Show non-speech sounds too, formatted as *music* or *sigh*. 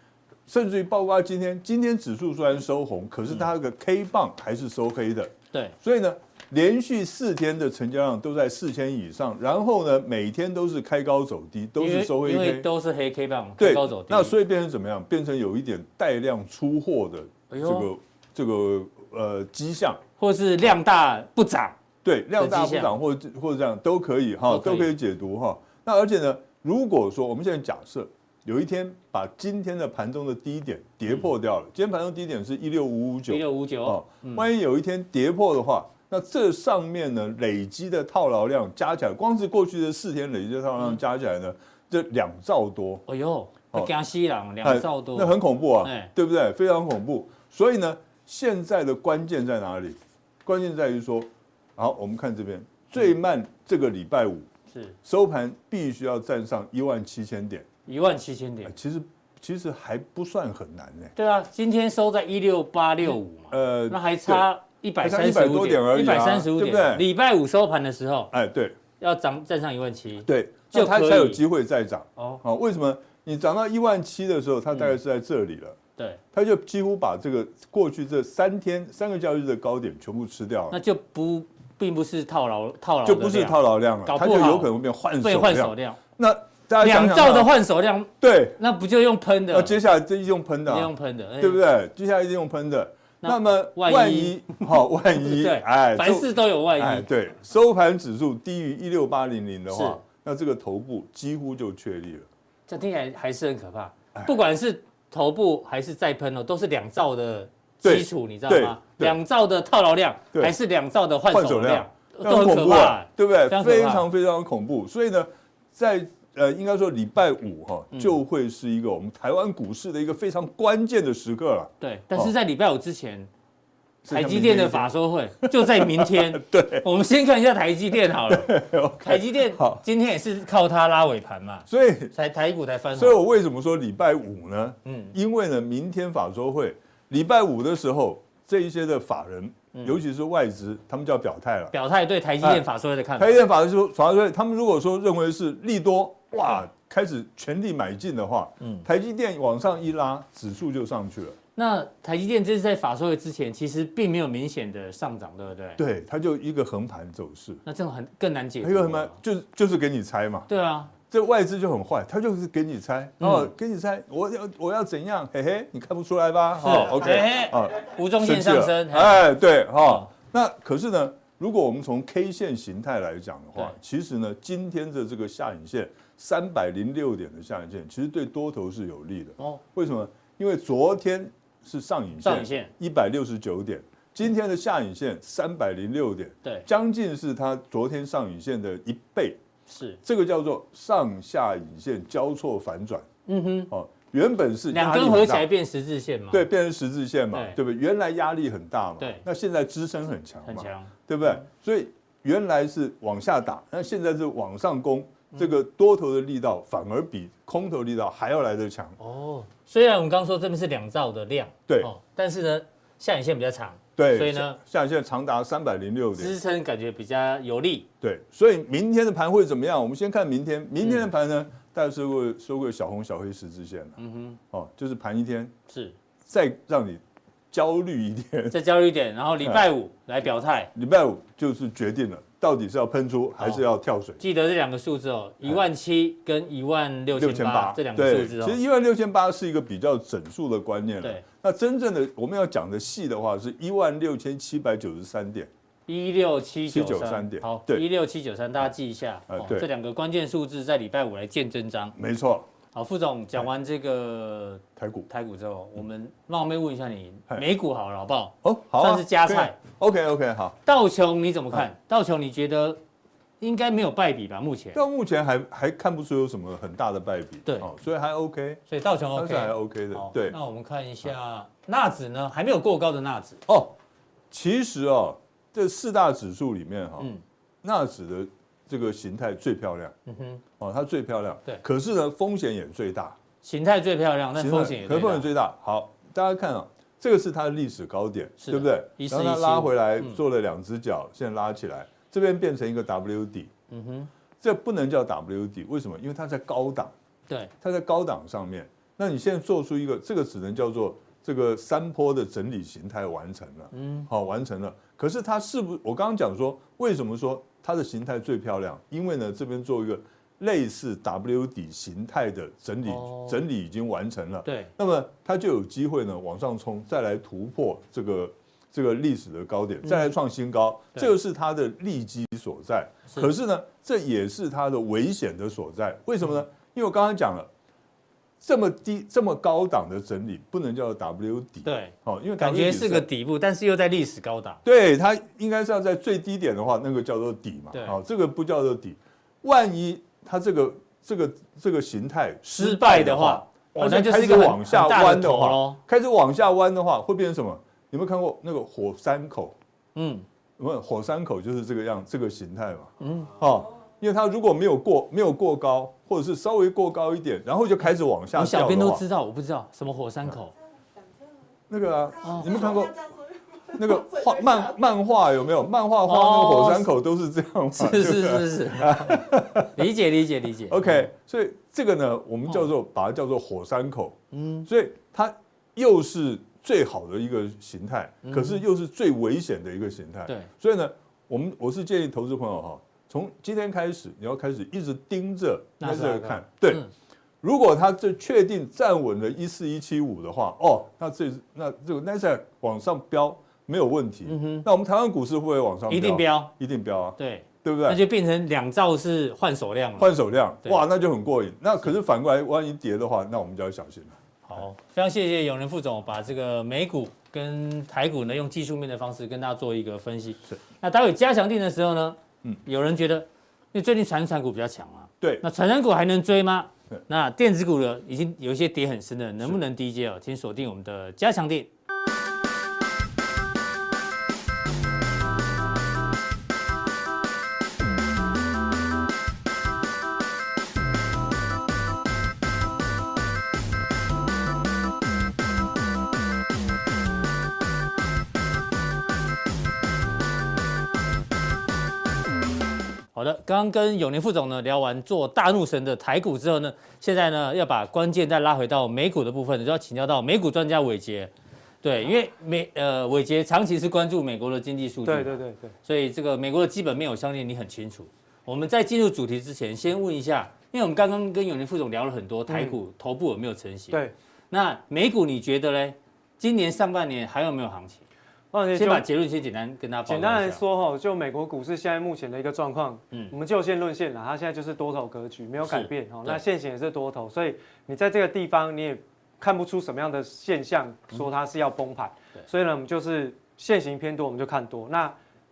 甚至于包括今天，今天指数虽然收红，可是它那个 K 棒还是收黑的，对，所以呢，连续四天的成交量都在四千以上，然后呢，每天都是开高走低，都因是为收黑因为 K。都是黑 K 棒，对开高走低，，那所以变成怎么样？变成有一点带量出货的这哎呦个、这个呃迹象。或是量大不涨，对，量大迹不象涨或或者这样都可以都哈，可以都可以解读哈。那而且呢，如果说我们现在假设有一天把今天的盘中的低点跌破掉了，今天盘中低点是一六五五嗯一九六五哦九，，嗯万一有一天跌破的话，那这上面呢累积的套牢量加起来，光是过去的四天累积的套嗯牢量加起来呢，这两兆多。哎呦，哦惊死人，哎两兆多，那很恐怖啊哎，对不对？非常恐怖。所以呢，现在的关键在哪里？关键在于说，好，我们看这边，最慢这个礼拜五是收盘必须要站上一万七千点，一万七千哎点，其实其实还不算很难呢、对啊，今天收在一六八六五嘛，呃，那还差一百还差三十100五多点而一已啊百三十五对不对点，礼拜五收盘的时候哎，对要涨站上一万七，对，就那它可以才有机会再涨。哦，好，为什么？你涨到一万七的时候，它大概是在这里了，对，它就几乎把这个过去这三天三个交易日的高点全部吃掉了那。就不并不是套牢套牢的就量，不是套牢量了搞，不它就好有可能会变换手被量。换手量，那大家想两想兆看的换手量，对，那不就用喷的那？接下来这一定用喷的啊、用喷的，哎对不？对？接下来一定用喷的。那那么万万一一 *laughs* 好，万一对，哎，凡事都有万哎一。对，收盘指数低于一六八零零的是话，那这个头部几乎就确立了。这听起来还是很可怕。哎不管是头部还是再喷哦，都是两兆的基础，你知道对吗？对两兆的套牢量，对还是两兆的换换手手量量，非常都很可恐怖怕啊。，对不对非常？可怕非常非常恐怖。所以呢，在呃，应该说礼拜五哈、嗯就会是一个我们台湾股市的一个非常关键的时刻了。对，但是在礼拜五之前，哦是台像积明天电的一样法说会就在明 *laughs* 天。对，我们先看一下台积电好了。台积电好今天也是靠它拉尾盘嘛，所以，才台股才翻所以红。我为什么说礼拜五呢？嗯嗯，因为呢，明天法周会，礼拜五的时候，这一些的法人，尤其是外资，他们就要表态了。嗯表态对台积电法说会的看法哎台积。电法说法说，他们如果说认为是利多，哇，开始全力买进的话，嗯台积电往上一拉，指数就上去了。那台积电这次在法说会之前，其实并没有明显的上涨，对不对？。对，哎它就一个横盘走势，那这种很更难解读还了。有什么？就是就是给你猜嘛，对啊，这外资就很坏，他就是给你猜，嗯哦，给你猜，我要我要怎样，嘿嘿，你看不出来吧？哦是，OK，哎啊，无中生线气上了升，哎，哎，对哈。那可是呢，如果我们从 K 线形态来讲的话对，其实呢，今天的这个下影线三百零六点的下影线，其实对多头是有利的。哦，为什么？因为昨天是上影上影线线一百六十九点，今天的下影线三百零六点，对，将近是它昨天上影线的一倍。是，这个叫做上下影线交错反转嗯哼，哦，原本是两压力根很合起大来变十字线嘛，对，，变成十字线嘛，啊对对不对？原来压力很大嘛，对那现在支撑很强很嘛，强，嗯对不对？所以原来是往下打，那现在是往上攻，嗯这个多头的力道反而比空头力道还要来得强。哦，虽然我们刚说这边是两兆的量，对哦，但是呢，下影线比较长，对，所以呢，下下影线长达三百零六点，支撑感觉比较有力，对，所以明天的盘会怎么样？我们先看明天，明天的盘呢，大概收过收过小红、小黑十字线了，嗯哦，就是盘一天，哼，是，再让你焦虑一点。再焦虑一点，然后礼拜五来表态， *laughs* 礼拜五就是决定了，到底是要喷出还哦是要跳水。记得这两个数字哦，一万七跟一万六哎六千千八八这两个数字其实哦，一万六千八是一个比较整数的观念了对。那真正的我们要讲的细的话是一万六千七百九十三点，一六七九三793点好，对一六七九三，大家记一下，呃哦对这两个关键数字在礼拜五来见真章。没错，好，副哎总讲完这个台股。台股之后，嗯我们冒昧问一下你，嗨美股好了好不好？哦，好、啊，算是加菜。 OK OK，好，道琼你怎么哎看？道琼你觉得应该没有败笔吧？目前，到目前还还看不出有什么很大的败笔，对哦，所以还 OK，所以道琼但 OK，是还 OK 的好，对。那我们看一下纳指呢，还没有过高的纳指，哦，其实哦，这四大指数里面哈、嗯纳指的这个形态最漂亮，嗯哼，哦，它最漂亮，对可是呢，风险也最大。形态最漂亮，但风险也可最是风险大。最大。好，大家看啊，这个是它的历史高点，是的对不对？ 14然后它拉回来嗯，做了两只脚，现在拉起来，这边变成一个 W 底，嗯哼，这不能叫 W 底，为什么？因为它在高档，对，它在高档上面。那你现在做出一个，这个只能叫做这个山坡的整理形态完成了，嗯，好、完成了。可是它是不？我刚刚讲说，为什么说它的形态最漂亮？因为呢，这边做一个类似 W 底形态的整理，哦整理已经完成了。对，那么它就有机会呢往上冲，再来突破这个这个历史的高点，再来创新高，嗯对这个是它的利基所在。是可是呢，这也是它的危险的所在。为什么嗯呢？因为我刚刚讲了，这么低、这么高档的整理不能叫 W 底，对，哦，因为 W 感觉底是个底部，但是又在历史高档。对，它应该是要在最低点的话，那个叫做底嘛对。好、这个不叫做底。万一它这个这个这个形态失败的话，哦而那且就是开一始个很往下很大的弯的头话咯，开始往下弯的话，会变成什么？你有没有看过那个火山口？嗯，有没有火山口就是这个样，这个形态嘛。嗯嗯，哦，因为它如果没有过没有过高，或者是稍微过高一点，然后就开始往我下小掉编的都话，知道，我不知道什么火山 *laughs* 口，那个哦啊，你们看过那那个画漫漫画有没有？漫画画那个火山口都是这样嘛，啊是啊对不对是是是， *laughs* 理解理解理 *laughs* 解。 OK，所以这个呢，我们叫做把它叫做火山口，嗯，所以它又是最好的一个形嗯态，可是又是最危险的一个形态。对，所以呢，我们我是建议投资朋友哈，从今天开始，你要开始一直盯着纳纳斯斯达达克克看。对，嗯如果它这确定站稳了一四一七五的话，哦，那这那这个 NASDAQ 往上飙没有问题。那我们台湾股市会不会往上？嗯一定，标，一定飙啊，对，对不那对？就变成两兆是换手量了。换手量，对哇，那就很过瘾。那可是反过来，万一跌的话，那我们就要小心了。好，非常谢谢永仁副总把这个美股跟台股呢，用技术面的方式跟大家做一个分析。是。那待会加强定的时候呢，嗯嗯，有人觉得，因为最近传产股比较强啊，对，那传产股还能追吗对？那电子股呢，已经有一些跌很深的，能不能低接哦？请锁定我们的加强定。好的，刚刚跟永年副总呢聊完做大怒神的台股之后呢，现在呢要把关键再拉回到美股的部分，就要请教到美股专家伟杰。对，因为美呃伟杰长期是关注美国的经济数据，对对对对，所以这个美国的基本面，我相信你很清楚。我们在进入主题之前，先问一下，因为我们刚刚跟永年副总聊了很多台股头部有没有成型？对，那美股你觉得嘞？今年上半年还有没有行情？那就先把结论先简单跟大家报告简一下单来，说哈，就美国股市现在目前的一个状况，嗯嗯，我们就线论线啦，它现在就是多头格局，没有改是变哈。对那现行也是多头，所以你在这个地方你也看不出什么样的现象，说它是要崩盘嗯对。所以呢，我们就是现行偏多，我们就看多。那